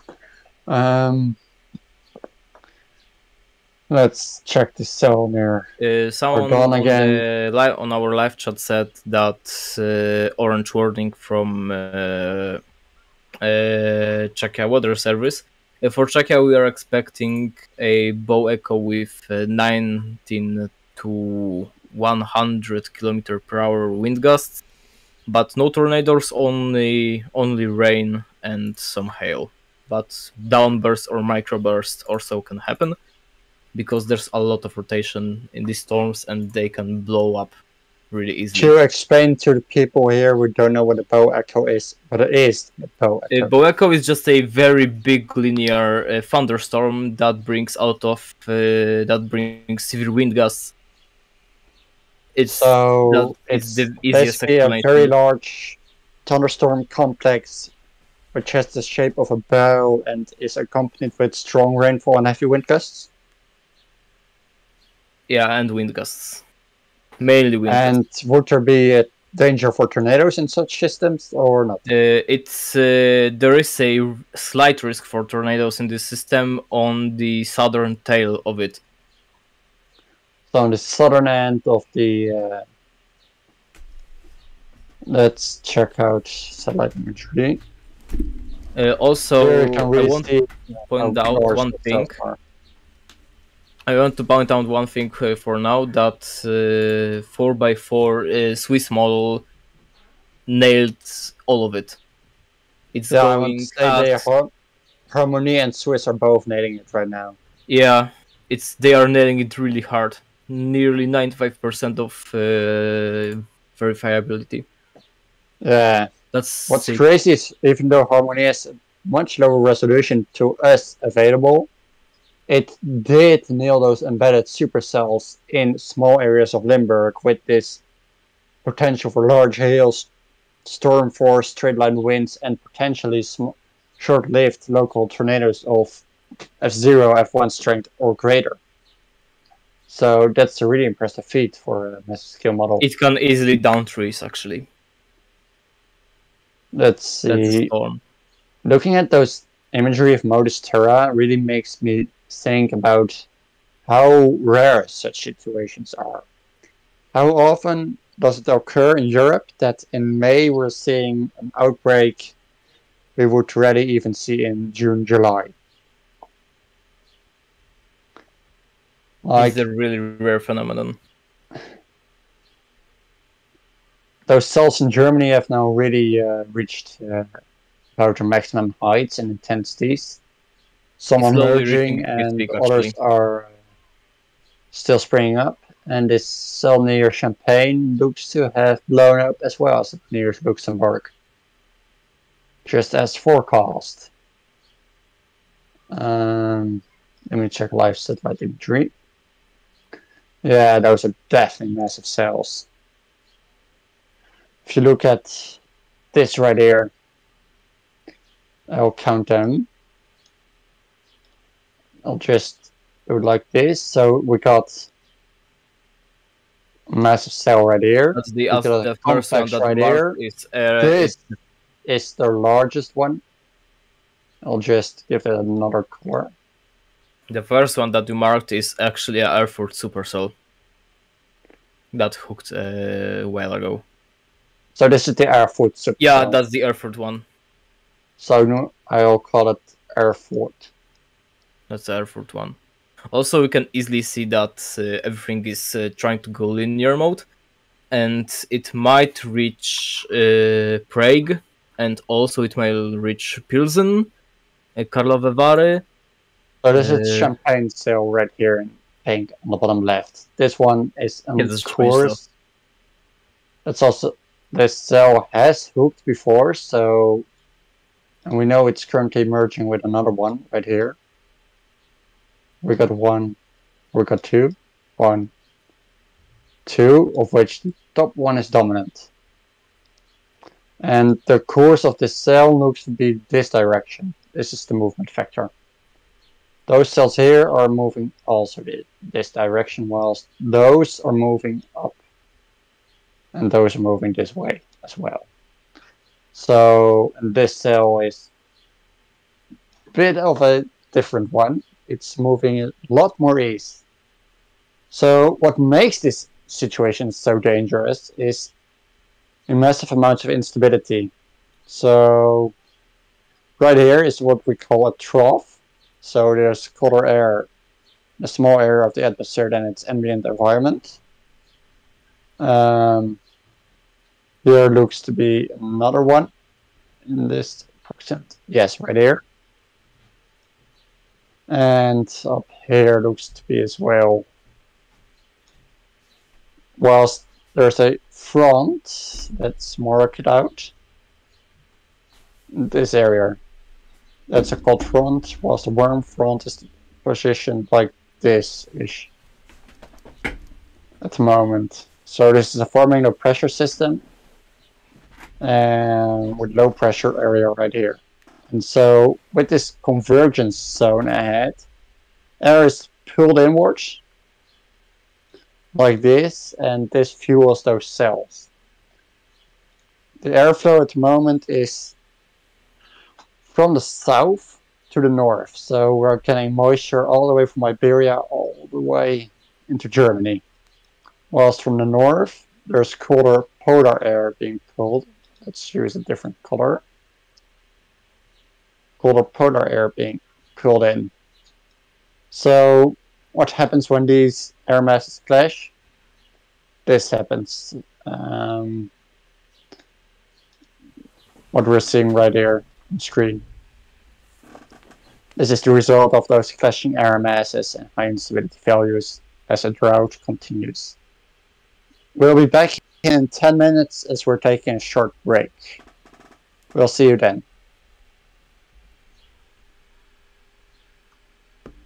Um, let's check the cell near. Uh, someone on, again. the on our live chat said that uh, orange warning from uh, uh, Czechia Weather Service. Uh, for Czechia, we are expecting a bow echo with uh, 19 to 100 kilometer per hour wind gusts, but no tornadoes, only only rain and some hail. But downbursts or microbursts also can happen because there's a lot of rotation in these storms and they can blow up really easily. To explain to the people here who don't know what a bow echo is, what it is, the bow Uh, echo. Is just a very big linear uh, thunderstorm that brings out of uh, that brings severe wind gusts. It's So it's the easiest basically a very large thunderstorm complex, which has the shape of a bow and is accompanied with strong rainfall and heavy wind gusts. Yeah, and wind gusts, mainly wind gusts. And would there be a danger for tornadoes in such systems or not? Uh, it's uh, there is a slight risk for tornadoes in this system on the southern tail of it. So on the southern end of the. Uh, let's check out satellite imagery. Uh, also, Here you can I want to point out one thing. I want to point out one thing uh, for now that uh, 4x4 uh, Swiss model nailed all of it. It's Yeah, I would going say they at, HARMONIE and Swiss are both nailing it right now. yeah, it's they are nailing it really hard. Nearly 95% of uh, verifiability. Yeah. That's What's sick. crazy is even though HARMONIE has much lower resolution to us available, it did nail those embedded supercells in small areas of Limburg with this potential for large hails, storm force, straight line winds, and potentially sm- short-lived local tornadoes of F0, F1 strength or greater. So that's a really impressive feat for a massive scale model. It can easily down trees actually. Let's see. looking at those imagery of MODIS Terra really makes me think about how rare such situations are. How often does it occur in Europe that in May we're seeing an outbreak we would rarely even see in June, July? Like it's a really rare phenomenon. those cells in Germany have now really uh, reached uh, about their maximum heights and intensities. Some are It's merging and others are uh, still springing up. And this cell near Champagne looks to have blown up as well as near Luxembourg. Just as forecast. Um, let me check live satellite imagery. Yeah, those are definitely massive cells. If you look at this right here, I'll count them. I'll just do it like this. So we got massive cell right here. That's the, uh, got the first one that right here. is uh, This is- the largest one. I'll just give it another color. the first one that you marked is actually a Erfurt supercell that hooked uh, a while ago. So this is the Airfoot subcell. Yeah, that's the Erfurt one. So no, I'll call it Airfoot. That's the Erfurt one. Also, we can easily see that uh, everything is uh, trying to go linear mode, and it might reach uh, Prague, and also it might reach Pilsen, uh, Karlovy Vary. So this is Uh, champagne cell right here in pink on the bottom left. This one is on Yeah, course. It's also this cell has hooked before, so and we know it's currently merging with another one right here. We got one, we got two, one, two, of which the top one is dominant. And the course of this cell looks to be this direction. This is the movement vector. Those cells here are moving also this direction, whilst those are moving up. And those are moving this way as well. So this cell is a bit of a different one. It's moving a lot more east. So what makes this situation so dangerous is a massive amount of instability. So right here is what we call a trough. So there's colder air, a small area of the atmosphere than its ambient environment. Um, here looks to be another one in this percent. Yes, right here. And up here looks to be as well. Whilst there's a front that's marked out. This area that's a cold front, whilst the warm front is positioned like this ish at the moment. So this is a forming a pressure system and with low pressure area right here. And so with this convergence zone ahead, air is pulled inwards like this, and this fuels those cells. The airflow at the moment is from the south to the north. So we're getting moisture all the way from Iberia all the way into Germany. Whilst from the north, there's colder polar air being pulled. Let's use a different color. Colder polar air being pulled in. So what happens when these air masses clash? This happens. Um, what we're seeing right here on screen. This is the result of those clashing air masses and high instability values as a drought continues. We'll be back in 10 minutes as we're taking a short break. We'll see you then.